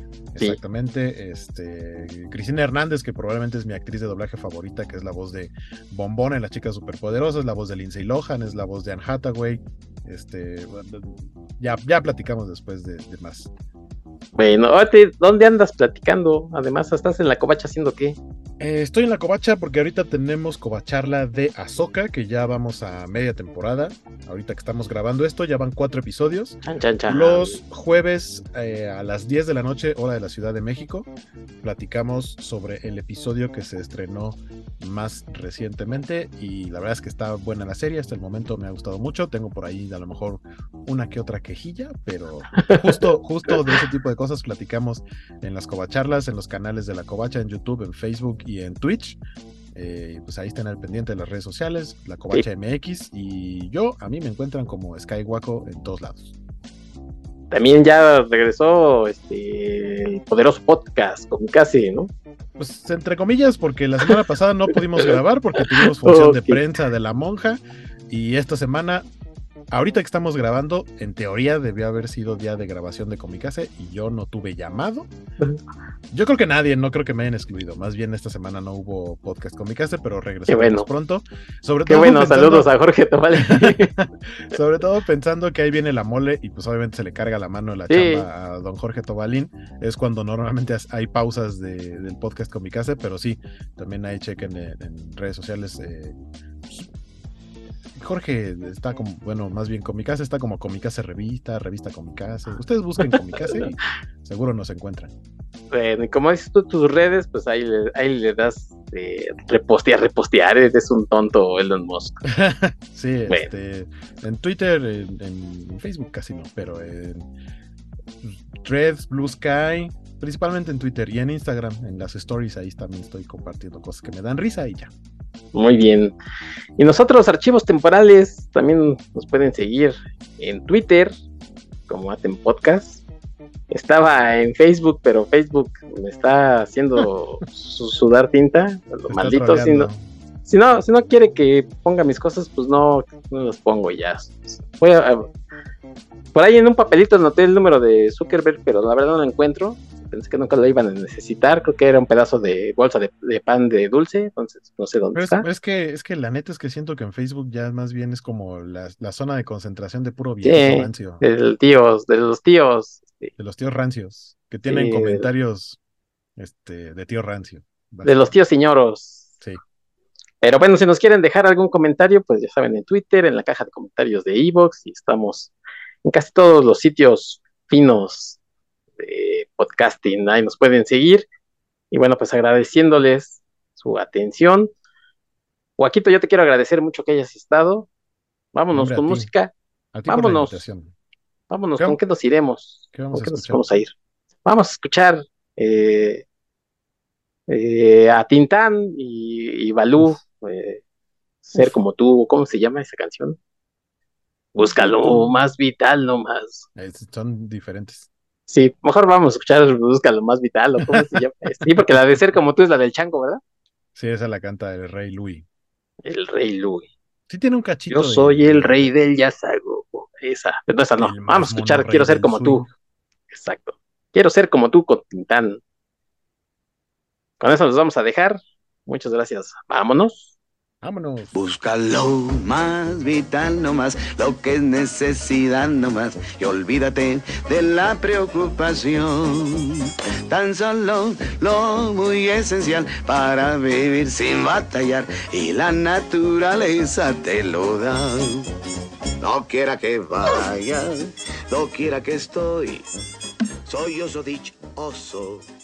Exactamente. Este, Cristina Hernández, que probablemente es mi actriz de doblaje favorita, que es la voz de Bombón en Las Chicas Superpoderosas, la voz de Lindsay Lohan, es la voz de Anne Hathaway. Este, ya, ya platicamos después de, de más. Bueno, ¿dónde andas platicando? Además, ¿estás en la covacha haciendo qué? Eh, estoy en la covacha porque ahorita tenemos covacharla de Azoka, que ya vamos a media temporada. Ahorita que estamos grabando esto, ya van cuatro episodios. Los jueves eh, a las 10 de la noche, hora de la Ciudad de México, platicamos sobre el episodio que se estrenó más recientemente. Y la verdad es que está buena la serie. Hasta el momento me ha gustado mucho. Tengo por ahí a lo mejor una que otra quejilla, pero justo, justo de ese tipo de cosas platicamos en las covacharlas, en los canales de la covacha, en YouTube, en Facebook y en Twitch. Eh, pues ahí estén al pendiente de las redes sociales, la Covacha MX y yo, a mí me encuentran como Skywaco en todos lados. También ya regresó este el poderoso podcast con casi, ¿no? Pues entre comillas, porque la semana pasada no pudimos grabar porque tuvimos función de prensa de la monja y esta semana ahorita que estamos grabando, en teoría debió haber sido día de grabación de Comicase y yo no tuve llamado. Yo creo que nadie, no creo que me hayan excluido. Más bien esta semana no hubo podcast Comicase, pero regresamos pronto. Sobre Qué bueno, saludos a Jorge Tomale. sobre todo pensando que ahí viene la mole y pues obviamente se le carga la mano de la chamba a don Jorge Tobalín. Es cuando normalmente hay pausas del podcast Comicase, pero sí, también ahí chequen en, redes sociales. Eh, Jorge está como, bueno, más bien Comicase está como Comicase Revista, Revista Comicase. Ustedes busquen Comicase y seguro nos encuentran. Bueno, y como dices tú, tus redes, pues ahí le, ahí le das eh, repostear, repostear, es un tonto Elon Musk. sí, este, en Twitter, en, Facebook casi no, pero en Threads, Blue Sky, principalmente en Twitter y en Instagram, en las stories, ahí también estoy compartiendo cosas que me dan risa y ya. Muy bien. Y nosotros, archivos temporales, también nos pueden seguir en Twitter, como Aten Podcast. Estaba en Facebook, pero Facebook me está haciendo sudar tinta. Lo maldito. Si no, si no, si no quiere que ponga mis cosas, pues no, no los pongo ya. Voy a, por ahí en un papelito anoté el número de Zuckerberg, pero la verdad no lo encuentro pensé que nunca lo iban a necesitar, creo que era un pedazo de bolsa de, pan de dulce, entonces no sé dónde está. Es, que, es que la neta es que siento que en Facebook ya más bien es como la, zona de concentración de puro viejo rancio. De tíos, de los tíos. De los tíos rancios, que tienen comentarios este, de tío rancio. De los tíos señoros. Sí. Pero bueno, si nos quieren dejar algún comentario, pues ya saben, en Twitter, en la caja de comentarios de Evox, y estamos en casi todos los sitios finos de podcasting. Ahí nos pueden seguir. Y bueno, pues agradeciéndoles su atención. Joaquito, yo te quiero agradecer mucho que hayas estado. Vámonos con música. vámonos. Vámonos, ¿con qué nos iremos? vamos, a nos vamos a ir? Vamos a escuchar eh, eh, a Tintán y, Balú, eh, Ser como tú. ¿Cómo se llama esa canción? Búscalo más vital, no más. son diferentes. Sí, mejor vamos a escuchar Busca lo más vital o cómo se llama. Sí, porque la de ser como tú es la del chango, ¿verdad? Sí, esa la canta el rey Louis. El rey Louis. Sí tiene un cachito. Yo soy el rey del yazago. Esa, pero esa no. Vamos a escuchar Quiero ser como tú. Exacto. Quiero ser como tú con Tintán. Con eso nos vamos a dejar. Muchas gracias. Vámonos. Vámonos. Busca lo más vital nomás, lo que es necesidad nomás, y olvídate de la preocupación. Tan solo lo muy esencial para vivir sin batallar, y la naturaleza te lo da. No quiera que vaya, no quiera que estoy, soy oso dichoso,